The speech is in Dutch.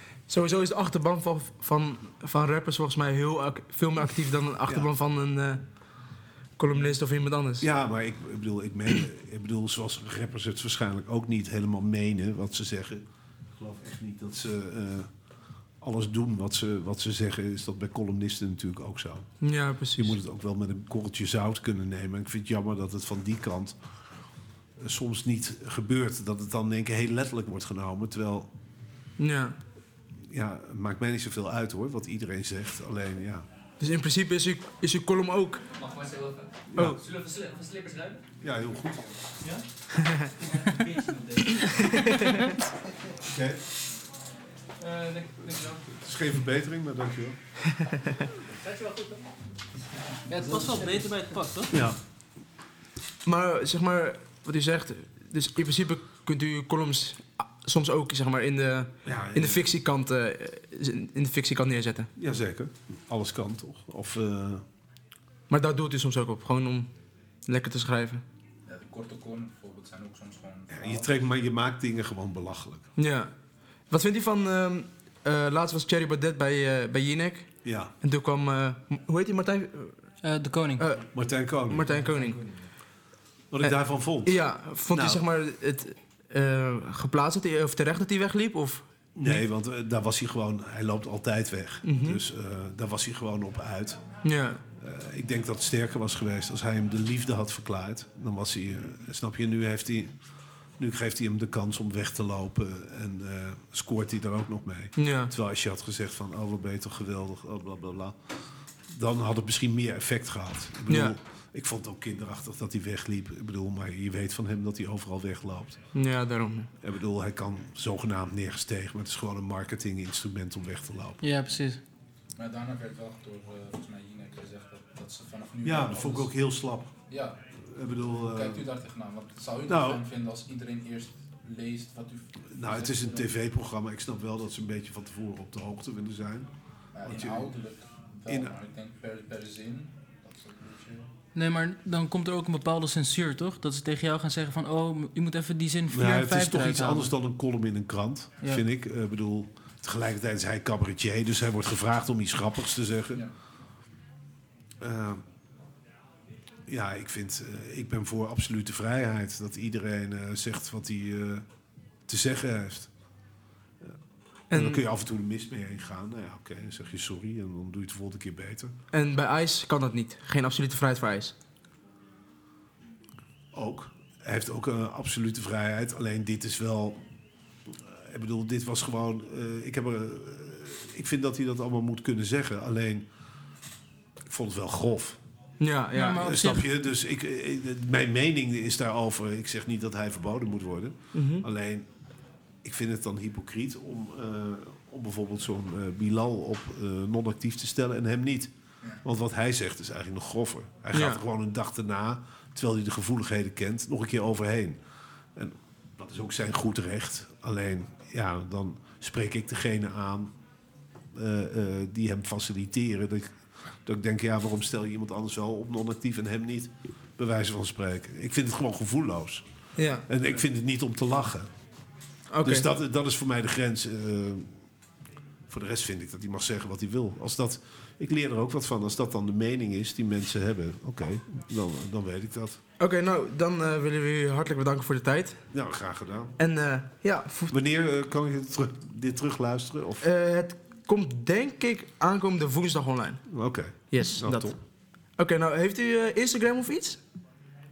Sowieso is de achterban van, van, van rappers volgens mij heel ac- veel meer actief dan de achterban van een eh, columnist of iemand anders. Ja, maar ik, ik bedoel, ik, meen, ik bedoel, zoals rappers het waarschijnlijk ook niet helemaal menen wat ze zeggen. Ik geloof echt niet dat ze eh, alles doen wat ze, wat ze zeggen. Is dat bij columnisten natuurlijk ook zo. Ja, Je precies. moet het ook wel met een korreltje zout kunnen nemen. En ik vind het jammer dat het van die kant eh, soms niet gebeurt. Dat het dan denk ik heel letterlijk wordt genomen. Terwijl, Ja. ja, het maakt mij niet zoveel uit hoor, wat iedereen zegt. Alleen ja, Dus in principe is uw, is uw column ook. Mag maar zo even. Oh, Zullen we sli- van slippers ruimen? Ja, heel goed. Oké, het Eh, dank- Dankjewel. is geen verbetering, maar dankjewel. Gaat je wel goed, hè? Ja, het past wel beter bij het pak, toch? Ja. maar zeg maar, wat u zegt. Dus in principe kunt u uw columns ah, soms ook zeg maar, in, de, ja in, de fictiekant, eh, in in de fictiekant neerzetten. Jazeker. Alles kan toch? Of eh, Maar daar doet u soms ook op. Gewoon om lekker te schrijven. Ja, de korte kolommen bijvoorbeeld zijn ook soms gewoon... ja, je, trekt, maar je maakt dingen gewoon belachelijk. Ja. Wat vindt u van. ehm, eh, laatst was Thierry Baudet bij, eh bij Jinek. Ja, En toen kwam. eh, M- hoe heet die Martijn? de koning. Eh, Martijn Koning. Martijn Koning. Wat ik Eh, daarvan vond. Ja, vond Nou. u zeg maar het. eh, geplaatst dat hij, of terecht dat hij wegliep? Of? Nee, want eh, daar was hij gewoon... Hij loopt altijd weg. Mhm. Dus eh, daar was hij gewoon op uit. Ja. Eh, ik denk dat het sterker was geweest als hij hem de liefde had verklaard. Dan was hij, eh, snap je, nu, heeft hij, nu geeft hij hem de kans om weg te lopen en eh, scoort hij daar ook nog mee. Ja. Terwijl als je had gezegd van, oh wat ben je toch geweldig, oh bla bla bla. Dan had het misschien meer effect gehad. Ik bedoel, Ja. ik vond het ook kinderachtig dat hij wegliep. Ik bedoel, maar je weet van hem dat hij overal wegloopt. Ja, daarom. Ik bedoel, hij kan zogenaamd neergestegen, maar het is gewoon een marketinginstrument om weg te lopen. Ja, precies. Maar daarna werd wel door, eh, volgens mij, Jinek gezegd dat, dat ze vanaf nu... Ja, wel dat vond ik alles- ook heel slap. Ja, Ik bedoel, eh, kijkt u daar tegenaan? Want zou u het Nou. fijn vinden als iedereen eerst leest wat u... Nou, het is een tv-programma. Ik snap wel dat ze een beetje van tevoren op de hoogte willen zijn. Ja, Want je- inhoudelijk wel, in- maar ik denk per, per zin. Dat is ook een beetje... Nee, maar dan komt er ook een bepaalde censuur, toch? Dat ze tegen jou gaan zeggen van... oh, je moet even die zin 4 Ja, en 5 het is toch eruit iets halen. anders dan een column in een krant, Ja. vind ik. Ik bedoel, tegelijkertijd is hij cabaretier, dus hij wordt gevraagd om iets grappigs te zeggen. Ja. Eh, ja, ik, vind, eh, ik ben voor absolute vrijheid. Dat iedereen eh, zegt wat hij eh, te zeggen heeft. En, Mm. dan kun je af en toe de mist mee heen gaan. Nou ja, oké, dan zeg je sorry en dan doe je het de volgende keer beter. En bij IJs kan dat niet. Geen absolute vrijheid voor IJs. Ook. Hij heeft ook een absolute vrijheid. Alleen dit is wel. eh, Ik bedoel, dit was gewoon. eh, ik, heb er, eh, ik vind dat hij dat allemaal moet kunnen zeggen. Alleen. Ik vond het wel grof. Ja, ja. Ja, maar- op Snap zich- je? Dus ik, eh, eh, mijn mening is daarover. Ik zeg niet dat hij verboden moet worden. Mhm. Alleen. Ik vind het dan hypocriet om, eh, om bijvoorbeeld zo'n eh, Bilal op eh, non-actief te stellen en hem niet. Want wat hij zegt is eigenlijk nog groffer. Hij gaat Ja. er gewoon een dag daarna, terwijl hij de gevoeligheden kent, nog een keer overheen. En dat is ook zijn goed recht. Alleen, ja, dan spreek ik degene aan eh, eh, die hem faciliteren. Dat ik, dat ik denk, ja, waarom stel je iemand anders wel op non-actief en hem niet? Bij wijze van spreken. Ik vind het gewoon gevoelloos. Ja, En ik vind het niet om te lachen. oké. Dus dat, dat is voor mij de grens. eh, voor de rest vind ik dat hij mag zeggen wat hij wil. Als dat, ik leer er ook wat van. Als dat dan de mening is die mensen hebben, oké, dan, dan weet ik dat. Oké, nou, dan eh, willen we u hartelijk bedanken voor de tijd. Nou, graag gedaan. En eh, ja, vo- Wanneer eh, kan ik het terug- dit terugluisteren? Of, eh, het komt denk ik aankomende woensdag online. oké, Yes, nou dat. top. Oké, nou, heeft u eh, Instagram of iets?